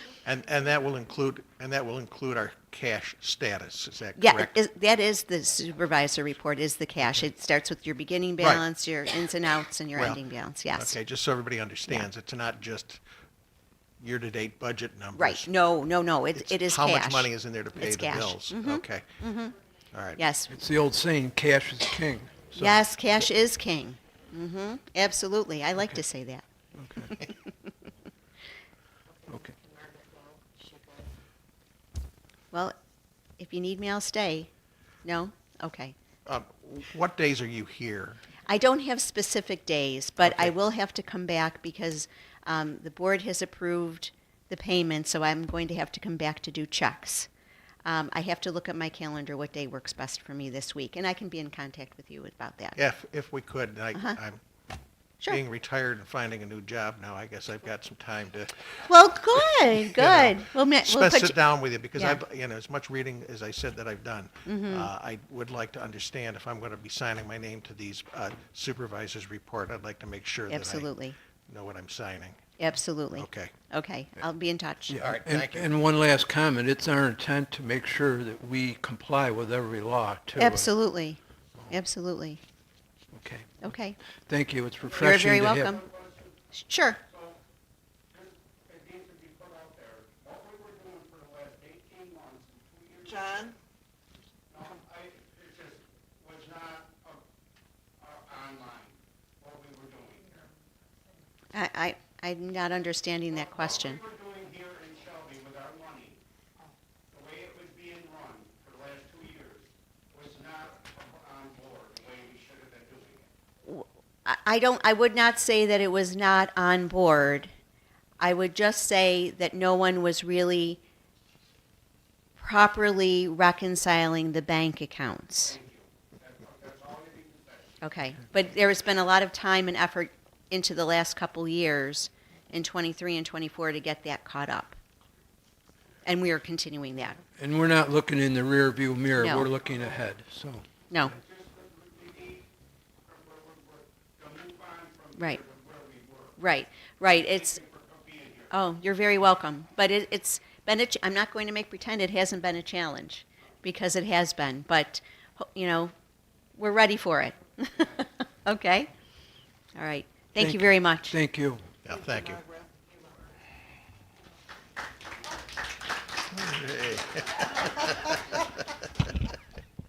And, and that will include, and that will include our cash status, is that Yeah, it correct? is, that is the supervisor report. Is the cash? It starts with your beginning Right. balance, your ins and outs, and your Well, ending balance. Yes. Okay, just so everybody understands, it's not just year-to-date budget numbers. Right. No. No. No. It, It's it is How cash. much money is in there to pay It's the cash. Mm-hmm. bills? Okay. All right. Yes. It's the old saying, cash is king. So- Yes. Cash is king. hmm Absolutely. I like to say that. Okay. Okay. And Margaret Lowe, she good? Well, if you need me, I'll stay. No. Okay. Um, What days are you here? I don't have specific days, but I Okay. will have to come back because um, the board has approved the payment, so I'm going to have to come back to do checks. Um, I have to look at my calendar, what day works best for me this week, and I can be in contact with you about that. If, if we could, and Uh-huh. I, I'm Sure. being retired and finding a new job now, I guess I've got some time to Well, good, you know, good. We'll, ma- we'll sp- put sit you- down with you because Yeah. Mm-hmm. I've, you know, as much reading as I said that I've done, uh, I would like to understand if I'm going to be signing my name to these uh, supervisors' report. I'd like to make sure that I Absolutely, know what I'm signing. absolutely. Okay. Okay, I'll be in touch. Yeah, All right, and- thank you. And one last comment, it's our intent to make sure that we comply with every law, uh, too. Absolutely, absolutely. Okay, Okay, thank you, it's you're refreshing very to have. welcome. Sure. John? Um, I, it just was not, uh, uh, online, what we were doing here. I, I, I'm not understanding that question. What we were doing here in Shelby with our money, the way it was being run for the last two years, was not on board, the way we should have been doing it. I- I don't. I would not say that it was not on board. I would just say that no one was really properly reconciling the bank accounts. Okay, but there has been a lot of time and effort into the last couple years in 23 and 24 to get that caught up, and we are continuing that. And we're not looking in the rearview mirror, No. we're looking ahead, so. No, Just that we we need, uh, we're, we're, we're, to move on from Right. here to where we were. right, right. It's Thank you for being here. Oh, you're very welcome. But it, it's been a. Ch- I'm not going to make pretend it hasn't been a challenge, because it has been. But ho- you know, we're ready for it. okay. All right. Thank, you very much. Thank you. Yeah, thank you.